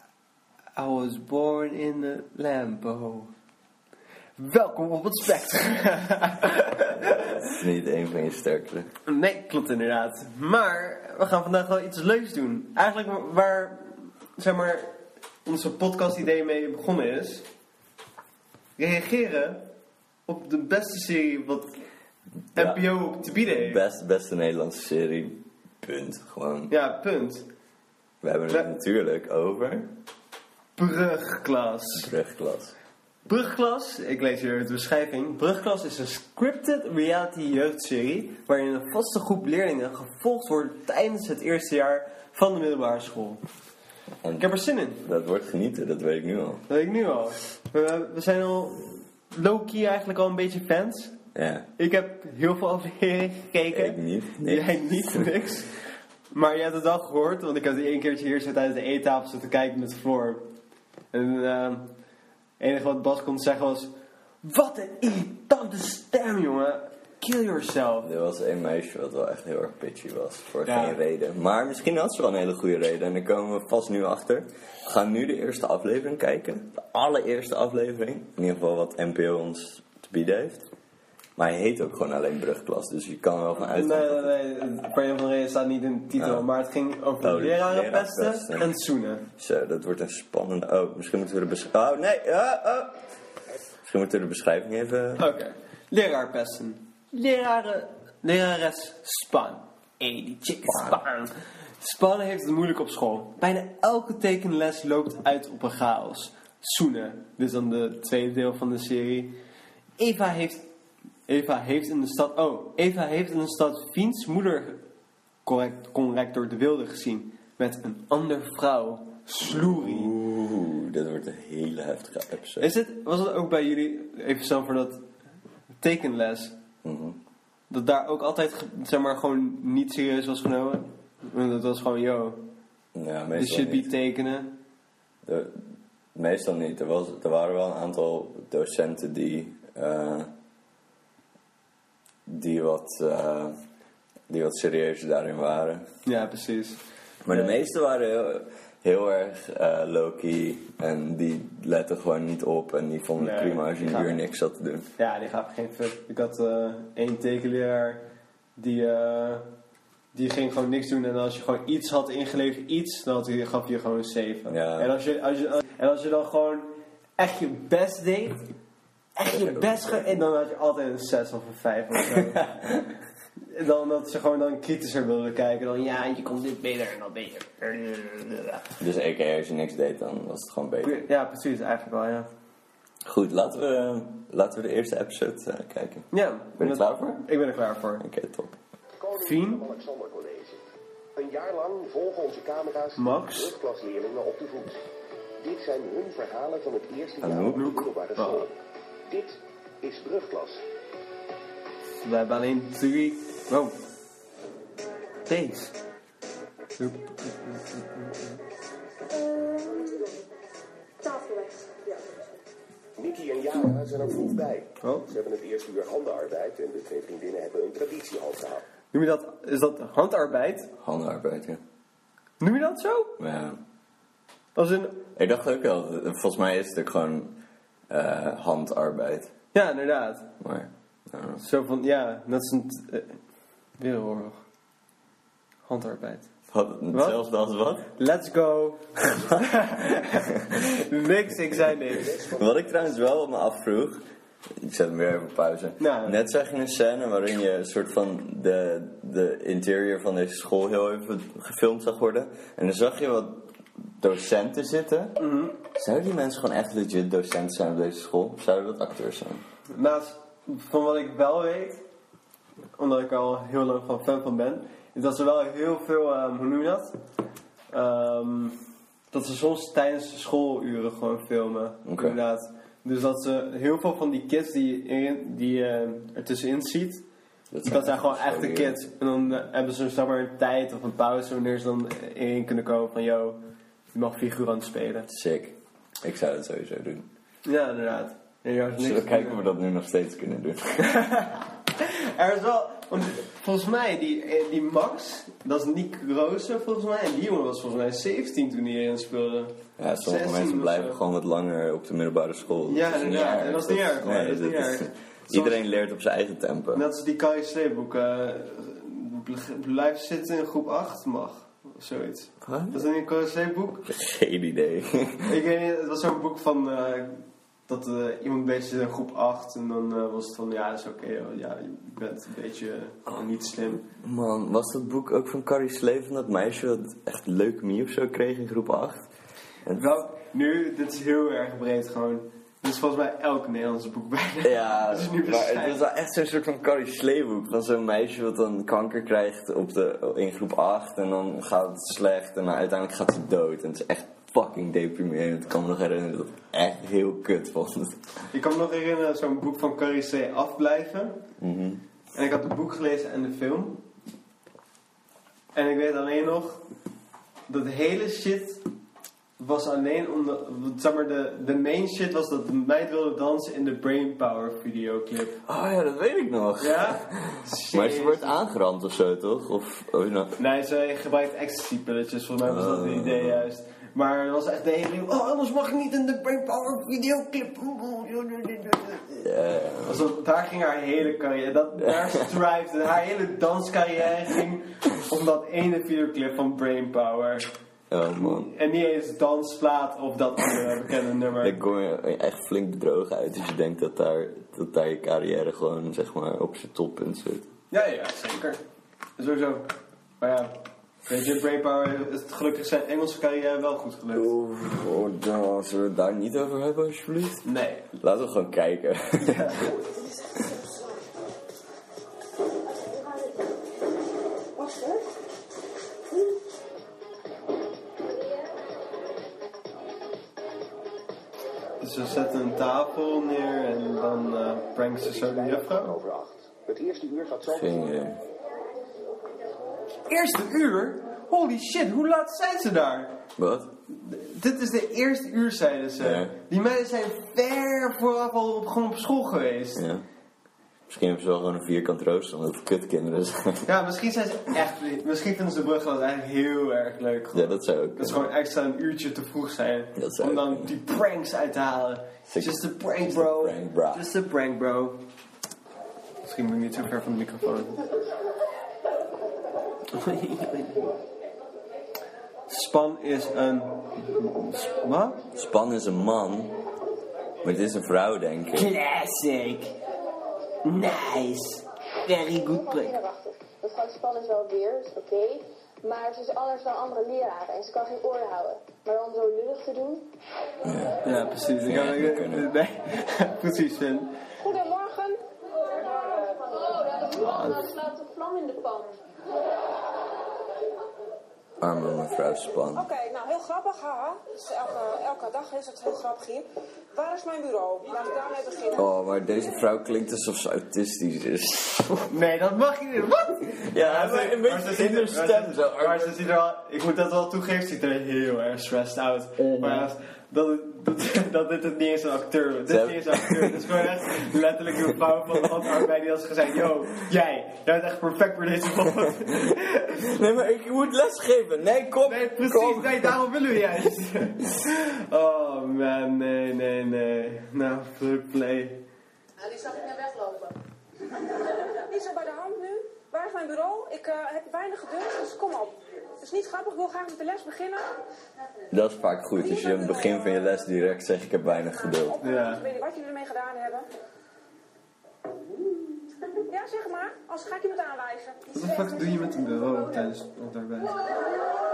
I was born in a Lambo. Welkom op het spectrum. Dat is niet een van je sterkste. nee, klopt inderdaad. Maar we gaan vandaag wel iets leuks doen. Eigenlijk waar, zeg maar, onze podcast idee mee begonnen is. Reageren op de beste serie wat Ja. NPO te bieden heeft. Best, beste Nederlandse serie. Punt. Gewoon. Ja, punt. We hebben het Ja. natuurlijk over Brugklas. brugklas. Brugklas, ik lees hier de beschrijving. Brugklas is een scripted reality jeugdserie waarin een vaste groep leerlingen gevolgd wordt tijdens het eerste jaar van de middelbare school. En- Ik heb er zin in, Dat wordt genieten, dat weet ik nu al. dat weet ik nu al. We, we zijn al low-key eigenlijk al een beetje fans. Ja. Ik heb heel veel afleveringen gekeken. Ik niet. Nee. Jij niet, niks. Maar jij hebt het wel gehoord, want ik had die één keertje hier zo tijdens de eettafel zitten kijken met Floor. En ehm het enige wat Bas kon zeggen was... Wat een irritante stem, jongen. Kill yourself. Er was een meisje wat wel echt heel erg pitchy was. Voor Ja. geen reden. Maar misschien had ze wel een hele goede reden. En daar komen we vast nu achter. We gaan nu de eerste aflevering kijken. De allereerste aflevering. In ieder geval wat NPO ons te bieden heeft. Maar hij heet ook gewoon alleen brugklas. Dus je kan er wel van Nee, uitgaan. nee, nee. het Brian van Reden staat niet in de titel, Ja. maar het ging over Oh, de leraren pesten lerarenpesten. en zoenen. Zo, dat wordt een spannende... Oh, misschien moeten we de beschrijving... Oh, nee! ah, ah. Misschien moeten we de beschrijving even... Oké. Leraar pesten. Leraren... Lerares Span. Hey, die chick is Span. Span heeft het moeilijk op school. Bijna elke tekenles loopt uit op een chaos. Soenen, dit is dan de tweede deel van de serie. Eva heeft... Eva heeft in de stad... Oh, Eva heeft in de stad Fiens moeder correct, correct door de wilde gezien. Met een ander vrouw. Sloerie. Oeh, dat wordt een hele heftige episode. Is het, was het ook bij jullie, even snel voor dat tekenles, Mhm. dat daar ook altijd, ge- zeg maar, gewoon niet serieus was genomen? Want dat was gewoon, yo, Ja, dit meestal shit niet. be tekenen. Er- meestal niet. Er, was, er waren wel een aantal docenten die... eh, die wat... eh, die wat serieuzer daarin waren. Ja, precies. Maar de meeste waren heel, heel erg eh, low-key. En die letten gewoon niet op. En die vonden het Nee, prima als je die een gaan- uur niks zat te doen. Ja, die gaf geen fuck. Ik had eh, één tekenleraar die, eh, die ging gewoon niks doen. En als je gewoon iets had ingeleverd, iets, dan had hij, gaf hij je gewoon een 7. Ja. En, als je, als je, en als je dan gewoon echt je best deed, echt je best ge- en dan had je altijd een 6 of een 5 of zo. En Dan dat ze gewoon dan kritischer wilden kijken. Dan ja, je komt dit beter en dat beter. Dus a.k.a. als je niks deed, dan was het gewoon beter. Ja, precies, eigenlijk wel, ja. Goed, laten we, eh, laten we de eerste episode eh, kijken. Ja, Ben je er klaar voor? Ik ben er klaar voor. Oké, top. Fien? Koning Alexander College. Een jaar lang volgen onze camera's Max? de brugklasleerlingen op de voet. Dit zijn hun verhalen van het eerste En jaar op de Loek. middelbare Ah. school. Dit is brugklas. We hebben alleen drie. Oh. Wow. Deze. Oep. Nicky en Jara zijn er vroeg bij. Oh. Ze hebben het eerste uur handenarbeid en de twee vriendinnen hebben een traditiehandhaal. Noem je dat? Is dat handarbeid? Handenarbeid, ja. Noem je dat zo? Maar ja. Als in. Ik dacht ook wel, dat- volgens mij is het ook gewoon eh, handarbeid. Ja, inderdaad. Maar, nou, Zo van, ja, dat is een. t- eh, wereldoorlog. Handarbeid. wat, zelfs dat wat? Let's go. niks, ik zei niks. Wat ik trouwens wel op me afvroeg, ik zet hem weer even op pauze. Nou. Net zag je een scène waarin je een soort van de, de interior van deze school heel even gefilmd zag worden. En dan zag je wat docenten zitten. Mhm. Zouden die mensen gewoon echt legit docent zijn op deze school? Of zouden dat acteurs zijn? Naast van wat ik wel weet, omdat ik al heel lang van fan van ben, is dat ze wel heel veel, ehm, hoe noem je dat? Ehm, dat ze soms tijdens de schooluren gewoon filmen. Oké. Inderdaad. Dus dat ze heel veel van die kids die, je in, die je er tussenin ziet, Dat dat zijn gewoon echte sorry. kids. En dan eh, hebben ze zeg maar een tijd of een pauze wanneer ze dan in kunnen komen van, yo, je mag figurant spelen. Sick. Ik zou dat sowieso doen. Ja, inderdaad. En er is niks Zullen we te kijken doen. of we dat nu nog steeds kunnen doen? Er is wel. want Volgens mij, die, eh, die Max, dat is Nick Rozen volgens mij. En die jongen was volgens mij 17 toen hij erin speelde. Ja, sommige 16 mensen of blijven zo. gewoon wat langer op de middelbare school. Ja, Dat is niet inderdaad. erg. En dat is niet erg, hoor. nee, Dat is niet dat erg. is- Soms- Iedereen leert op zijn eigen tempo. Net als die KSC boek. eh bl- blijf zitten in groep 8 mag. Of zoiets. Wat? Dat is een KSC boek. Geen idee. Ik weet niet, het was zo'n boek van eh, dat eh, iemand bezig is in groep 8 en dan eh, was het van ja, dat is oké, hoor. ja, je bent een beetje eh, niet slim. Man, was dat boek ook van Carrie Slee van dat meisje dat echt leukemie of zo kreeg in groep 8? En- Wel, nu, dit is heel erg breed gewoon. Dit is volgens mij elk Nederlands boek bijna. Ja, Dat is nu maar het beschrijft. was wel echt zo'n soort van Carrie Sleeboek. Van zo'n meisje wat dan kanker krijgt op de, in groep 8 en dan gaat het slecht en dan uiteindelijk gaat ze dood. En het is echt fucking deprimerend. Ik kan me nog herinneren dat ik het echt heel kut vond. Ik kan me nog herinneren zo'n boek van Carrie C. Afblijven. Mhm. En ik had het boek gelezen en de film. En ik weet alleen nog, dat hele shit was alleen om de, zeg maar, de, de main shit was dat de meid wilde dansen in de Brain Power videoclip. Oh ja, dat weet ik nog. Ja? Maar ze wordt Jezus. aangerand of zo, toch? Of, of nou, Nee, ze gebruikt ecstasy-pilletjes, volgens mij was dat het Oh. idee juist. Maar het was echt de hele nieuwe, oh anders mag je niet in de Brain Power videoclip. ja, Alsof, daar ging haar hele carrière, dat, daar strived, haar hele danscarrière ging om dat ene videoclip van Brain Power. oh man. En niet eens dansplaat of dat eh, bekende nummer. Daar kom je echt flink bedrogen uit als je denkt dat daar, dat daar je carrière gewoon zeg maar, op zijn toppunt zit. Ja, ja, zeker. Sowieso. Maar ja, weet je, Brain Power is het gelukkig zijn Engelse carrière wel goed gelukt. Oeh, oh, dan zullen we het daar niet over hebben alsjeblieft? Nee. Laten we gewoon kijken. What's that? Dus ze zetten een tafel neer en dan eh brengen ze zo de juffrouw. Over acht. Het eerste uur gaat zo. Geen idee. Eerste uur? Holy shit, hoe laat zijn ze daar? Wat? Dit is de eerste uur, zeiden ze. Ja. Die meiden zijn ver vooraf al op, gewoon op school geweest. Ja. Ja. Misschien hebben ze wel gewoon een vierkant rooster omdat het kutkinderen zijn. misschien zijn ze echt... Misschien vinden ze de brugklas eigenlijk heel erg leuk. ja, dat zou ook. Dat is kunnen. gewoon extra een uurtje te vroeg zijn. Dat zou om dan kunnen. die pranks uit te halen. Zeker. Just a prank, Just a bro. prank, bro. Just a prank, bro. Misschien moet ik niet zo ver van de microfoon. Span is een... Wat? Span is een man, maar het is een vrouw, denk ik. Classic. Nice. Very good prank. Kinderachtig. Mevrouw Span is wel weird, oké. Maar ze is anders dan andere leraren en ze kan geen oren houden. Maar om zo lullig te doen... Ja, precies. Ik Ja, had- dat kunnen. Nee, precies. En Goedemorgen. Oh, daar is een slaat de vlam in de pan. Oké, Arme mevrouw Span. Oké, nou heel grappig, haha. Dus elke, elke dag is het heel grappig hier. Waar is mijn bureau? Laat ik daarmee beginnen. Oh, maar deze vrouw klinkt alsof ze autistisch is. Nee, dat mag je niet. Wat? Ja, maar een beetje ze in ziet haar er- stem maar ze- zo. Maar ze ziet er wel, ik moet dat wel toegeven, ze ziet er heel erg stressed out. Oh, Maar ja, dat, het- dat, dat dit het niet eens een acteur is. Dit is Ze niet eens een acteur. Dit is gewoon echt letterlijk een vrouw van de hand arbeid die had gezegd: Yo, jij, jij bent echt perfect voor deze man. Nee, maar ik moet lesgeven. Nee, kom. Nee, precies, kom. nee, daarom willen we juist. Oh man, nee, nee, nee. Nou, play, play. Nou, die zag ik net weglopen. Niet zo bij de hand nu. Waar is mijn bureau? Ik eh, heb weinig geduld, dus kom op. Het is niet grappig, ik wil graag met de les beginnen. Dat is vaak goed, als je aan het begin van je les direct zegt ik heb weinig geduld. Op, Ja. Ik weet niet wat jullie ermee gedaan hebben. Ja, zeg maar. Als ga ik iemand aanwijzen. Wat de fuck doe je met een bureau tijdens arbeid?